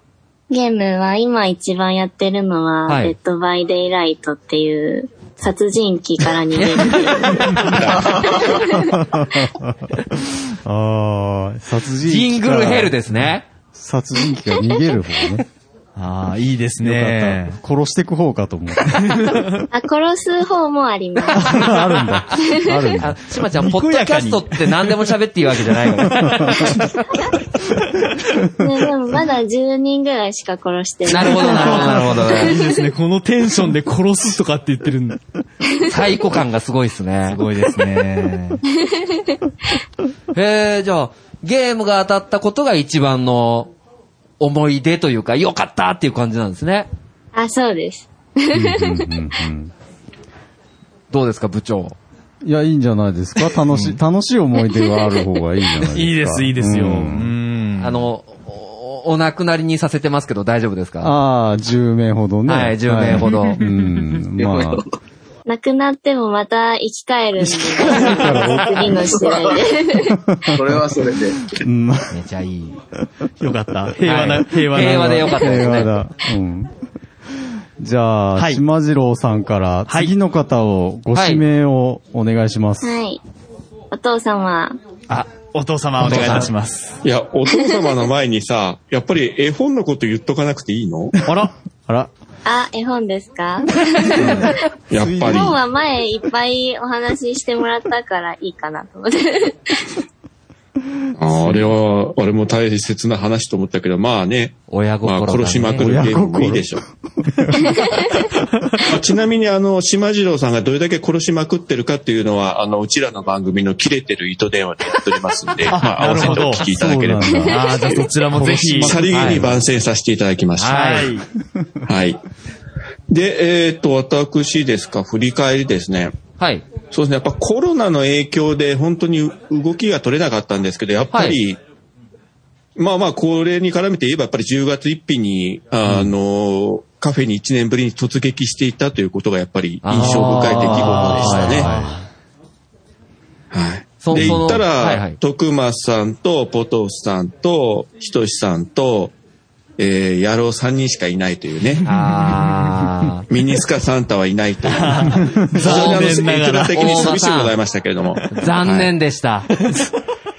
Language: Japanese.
ゲームは今一番やってるのは、はいデッドバイデイライトっていう、殺人鬼から逃げるゲ ーム。ああ、殺人ジン鬼グからルヘルですね。殺人鬼から逃げる方ね。ああ、いいですよねかっ。た。殺してく方かと思った。あ、殺す方もあります。 あるんだ。あるんだあ。、しまちゃん、ポにッドこキやかャにストって何でも喋っていいわけじゃ ないから。ねでもまだ10人ぐらいしか殺してない。なるほど、なるほど、なるほどなるいいですね。このテンションで殺すとかって言ってるんだ。す ほど。太鼓感がすごいですね。ごいですね。 へえ、じゃあ、ゲームが当たったことが一番の思い出というか、良かったっていう感じなんですね。あ、そうです。どうですか、部長。いや、いいんじゃないですか楽しい、楽しい思い出がある方がいいんじゃないですか。 いいです、いいですよ。ううんんあの、おお亡くなりにさせてますけど大丈夫ですかああ、10名ほどね。はい10名ほどはいうん。まあ、亡くなってもまた生き返 るんで、次の試合で。それはそれで。うんまあめちゃいい。 よかった。平和な、平和な。平和でよかったです平和ね。だ。うん。じゃあ、はい島次郎さんから、はい次の方をご指名をお願いします。はい。お父様、あ、お父様お願いいたします。いや、お父様の前にさ、やっぱり絵本のこと言っとかなくていいのあら、あら、あ、絵本ですかやっぱ絵り。本は前いっぱいお話ししてもらったからいいかなと 思って。ああれは、俺も大切な話と思ったけど、まあね。親心まだ、あ、ね。殺しまくるゲームもいいでしょ。まあちなみに、あの、島次郎さんがどれだけ殺しまくってるかっていうのは、あの、うちらの番組の切れてる糸電話でやっておりますんで、まあ、合わせてお聞きいただければ。そうなんだあーじゃあそちらもぜひ。さりげに番宣させていただきました。はい。はい。で、えっ、と、私ですか、振り返りですね。はい。そうですね、やっぱコロナの影響で本当に動きが取れなかったんですけど、やっぱり、まあまあ、これに絡めて言えば、やっぱり10月1日に、あの、カフェに1年ぶりに突撃していたということが、やっぱり印象深い出来事でしたね。あはい。そで、その行ったら、はい はい徳松さんと、ポトフさんと、ひとしさんと、えー、野郎3人しかいないというね。ーあミニスカサンタはいない という。非常に残念ながあの、ら的に寂しゅうございましたけれども。ー。 残念でした。